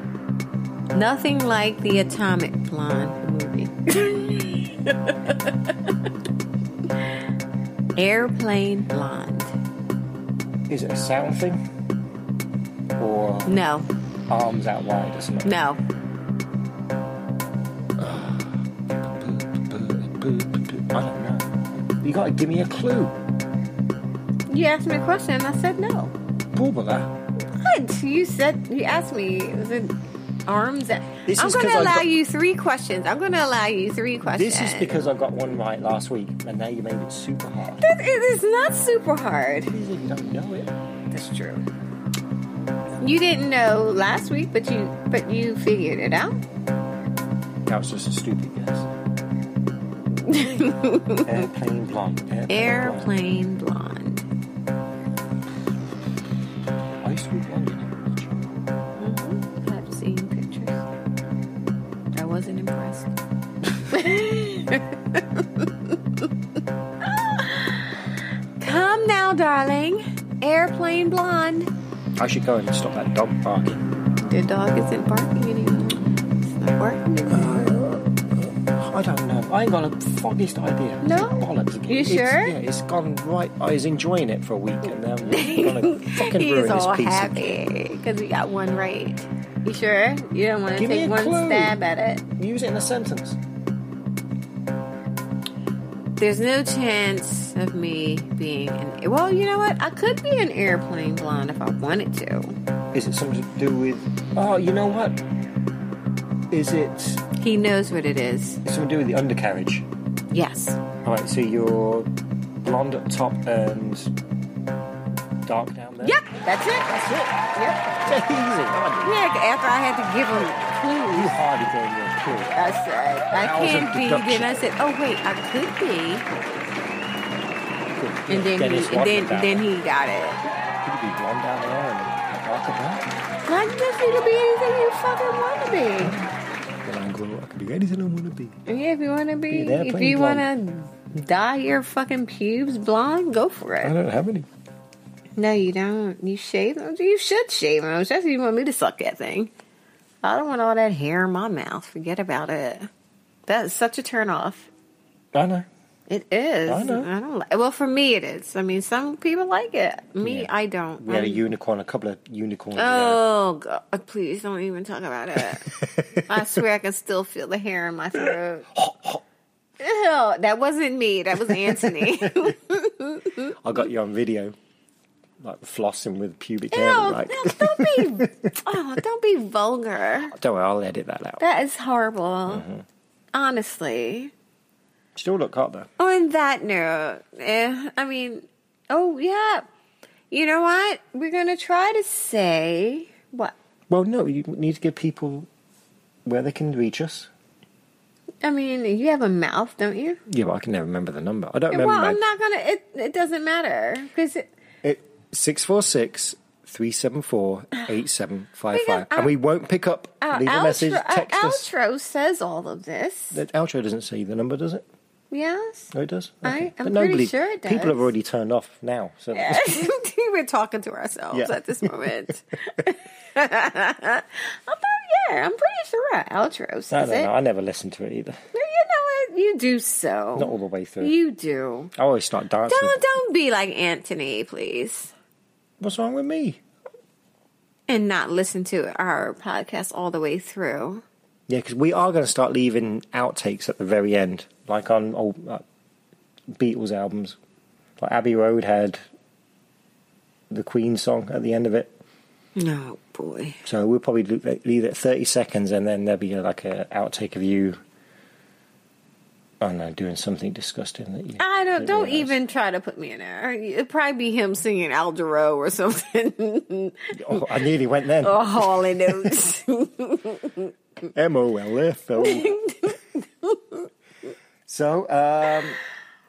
Nothing like the Atomic Blonde movie. Airplane blonde. Is it a sound thing? Or No, arms out wide or something? no. I don't know. You gotta give me a clue. You asked me a question. I said no. Bubba. What? You said you asked me. Was it arms? out- This I'm is gonna 'cause I allow got- you three questions. I'm gonna allow you three questions. This is because I got one right last week, and now you made it super hard. That- it is not super hard. It is if you don't know it. That's true. You didn't know last week, but you but you figured it out. That was just a stupid guess. Airplane blonde. Airplane. blonde. Airplane blonde. I used to be blonde. you know. I've seen pictures. I wasn't impressed. Come now, darling. Airplane blonde. I should go and stop that dog barking. The dog isn't barking anymore. It's not barking anymore. I don't know. I ain't got the foggiest idea. No? Bollocks. You It's- sure? Yeah, it's gone right. I was enjoying it for a week and then Oh, I'm going to fucking ruin He's this all piece. happy because he got one right. You sure? You don't want to Give me take a one clue. stab at it. Use it in a sentence. There's no chance of me being an. Well, you know what? I could be an airplane blonde if I wanted to. Is it something to do with. Oh, you know what? Is it He knows what it is. something to do with the undercarriage? Yes. Alright, so you're blonde up top and dark down there? Yep. That's it. That's it. Yep. Easy. aren't you? Yeah. After I had to give him You clues, hardy girl, you're cool. I said I Hours of can't be. Then deduction. I said, oh wait, I could be. Good. And then Dennis he, and then Rodman down then there. he got it. Could be blonde down there and darker down? Like just you to be anything you fucking want to be. Then I grow up, I could be anything I want to be. Yeah, if you want to be, Be there, if plain you want blonde. to dye your fucking pubes blonde, go for it. don't have any. No, you don't. You shave them. You should shave them, especially if you want me to suck that thing. I don't want all that hair in my mouth. Forget about it. That's such a turn off. I know. It is. I know. don't like. Well, for me, it is. I mean, some people like it. Me, Yeah. I don't. We had a I'm- unicorn, a couple of unicorns. Oh God! Please don't even talk about it. I swear I can still feel the hair in my throat. Ew, that wasn't me. That was Anthony. uh, I got you on video, like flossing with pubic hair. Ew, like, no, don't be. Oh, don't be vulgar. don't worry, I'll edit that out. That is horrible. Mm-hmm. Honestly. Still look hot though. On that note, eh, I mean, oh yeah. You know what? We're gonna try to say what Well, no, you need to give people where they can reach us. I mean, you have a mouth, don't you? Yeah, but I can never remember the number. I don't remember. well, my- I'm not gonna. It it doesn't matter because It, 646 374 8755. Because I- And we won't pick up, our, leave a message, outro, our text us. outro says all of this. The outro doesn't say the number, does it? Yes. No, Oh, it does. I- I'm But pretty sure it People does. have already turned off now. So We're talking to ourselves Yeah. at this moment. I'm not, yeah, I'm pretty sure our outro I says don't it. know. I never listen to it either. No, You know what? You do so. Not all the way through. You do. I always start dancing. Don't don't be like Anthony, please, What's wrong with me? and not listen to our podcast all the way through. Yeah, because we are going to start leaving outtakes at the very end, like on old uh, Beatles albums. Like Abbey Road had the Queen song at the end of it. No, boy. So we'll probably do- leave it 30 seconds and then there'll be like a outtake of you, I don't know, doing something disgusting that you. I don't. didn't Don't realise. even try to put me in there. It'd probably be him singing Aldero or something. Oh, I nearly went then. or Hall and Oates. M O L E. F O. So, um,